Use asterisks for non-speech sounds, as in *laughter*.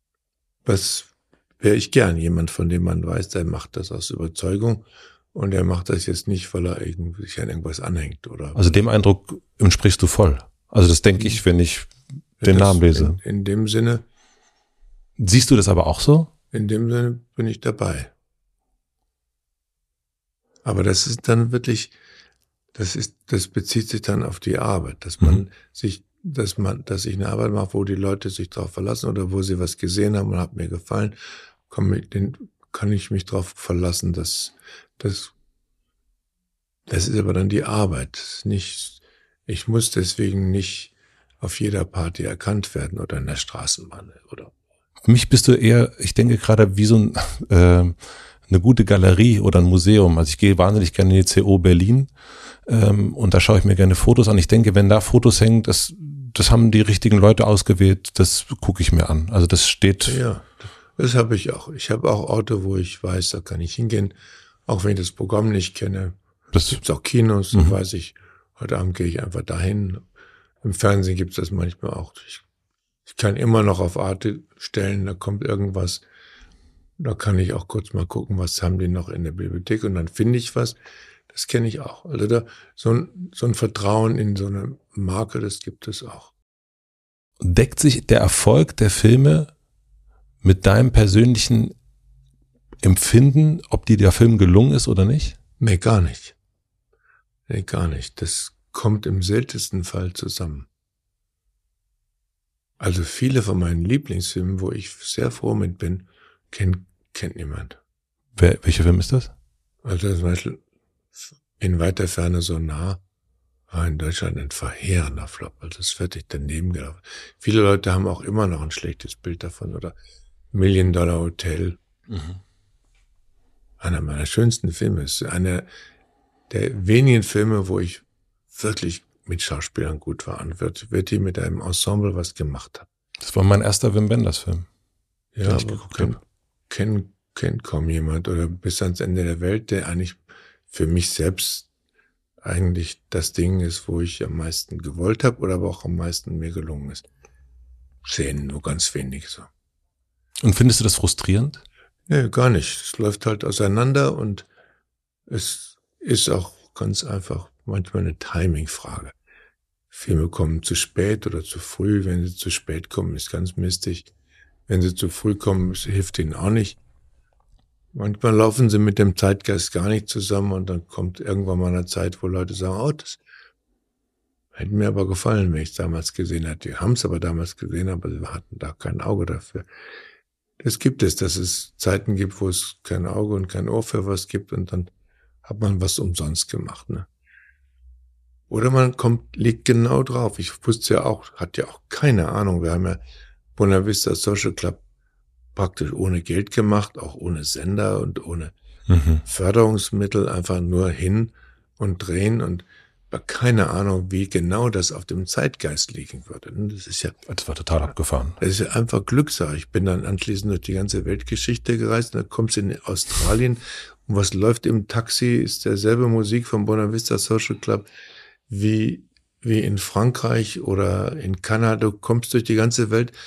Was wäre ich gern jemand, von dem man weiß, der macht das aus Überzeugung und er macht das jetzt nicht, weil er sich an irgendwas anhängt oder. Also dem Eindruck entsprichst du voll. Also das denke ich, wenn ich den Namen lese. In, in dem Sinne. Siehst du das aber auch so? In dem Sinne bin ich dabei. Aber das ist dann wirklich, das ist, das bezieht sich dann auf die Arbeit, dass man mhm. sich, dass man, dass ich eine Arbeit mache, wo die Leute sich drauf verlassen oder wo sie was gesehen haben und hat mir gefallen, komm, den, kann ich mich drauf verlassen, dass, das, das ist aber dann die Arbeit, nicht, ich muss deswegen nicht auf jeder Party erkannt werden oder in der Straßenbahn oder. Für mich bist du eher, ich denke gerade wie so ein, *laughs* äh, eine gute Galerie oder ein Museum. Also ich gehe wahnsinnig gerne in die CO Berlin ähm, und da schaue ich mir gerne Fotos an. Ich denke, wenn da Fotos hängen, das, das haben die richtigen Leute ausgewählt, das gucke ich mir an. Also das steht. Ja, das habe ich auch. Ich habe auch Orte, wo ich weiß, da kann ich hingehen, auch wenn ich das Programm nicht kenne. Das gibt auch Kinos, mhm. weiß ich, heute Abend gehe ich einfach dahin. Im Fernsehen gibt es das manchmal auch. Ich, ich kann immer noch auf Arte stellen, da kommt irgendwas da kann ich auch kurz mal gucken, was haben die noch in der Bibliothek und dann finde ich was. Das kenne ich auch. Also da, so, ein, so ein Vertrauen in so eine Marke, das gibt es auch. Deckt sich der Erfolg der Filme mit deinem persönlichen Empfinden, ob dir der Film gelungen ist oder nicht? Nee, gar nicht. Nee, gar nicht. Das kommt im seltensten Fall zusammen. Also viele von meinen Lieblingsfilmen, wo ich sehr froh mit bin, kennt, kennt niemand. Wer, welcher Film ist das? Also zum Beispiel in weiter Ferne so nah war in Deutschland ein verheerender Flop. Also es wird fertig daneben gelaufen. Viele Leute haben auch immer noch ein schlechtes Bild davon oder Million Dollar Hotel. Mhm. Einer meiner schönsten Filme ist einer der wenigen Filme, wo ich wirklich mit Schauspielern gut war und wird, wird die mit einem Ensemble was gemacht hat. Das war mein erster Wim Wenders Film. Ja, ich geguckt habe kennt, kennt kaum jemand oder bis ans Ende der Welt, der eigentlich für mich selbst eigentlich das Ding ist, wo ich am meisten gewollt habe oder aber auch am meisten mir gelungen ist. Sehen nur ganz wenig so. Und findest du das frustrierend? Nee, gar nicht. Es läuft halt auseinander und es ist auch ganz einfach manchmal eine Timing-Frage. Filme kommen zu spät oder zu früh. Wenn sie zu spät kommen, ist ganz mistig. Wenn sie zu früh kommen, hilft ihnen auch nicht. Manchmal laufen sie mit dem Zeitgeist gar nicht zusammen und dann kommt irgendwann mal eine Zeit, wo Leute sagen, oh, das hätte mir aber gefallen, wenn ich es damals gesehen hätte. Die haben es aber damals gesehen, aber sie hatten da kein Auge dafür. Das gibt es, dass es Zeiten gibt, wo es kein Auge und kein Ohr für was gibt und dann hat man was umsonst gemacht. Ne? Oder man kommt, liegt genau drauf. Ich wusste ja auch, hat ja auch keine Ahnung. Wir haben ja Buena Vista Social Club praktisch ohne Geld gemacht, auch ohne Sender und ohne mhm. Förderungsmittel, einfach nur hin und drehen und keine Ahnung, wie genau das auf dem Zeitgeist liegen würde. Das ist ja. Das war total abgefahren. Das ist ja einfach Glückssache. Ich bin dann anschließend durch die ganze Weltgeschichte gereist und dann kommst du in Australien und was läuft im Taxi, ist derselbe Musik vom Buena Vista Social Club wie, wie in Frankreich oder in Kanada. Du kommst durch die ganze Welt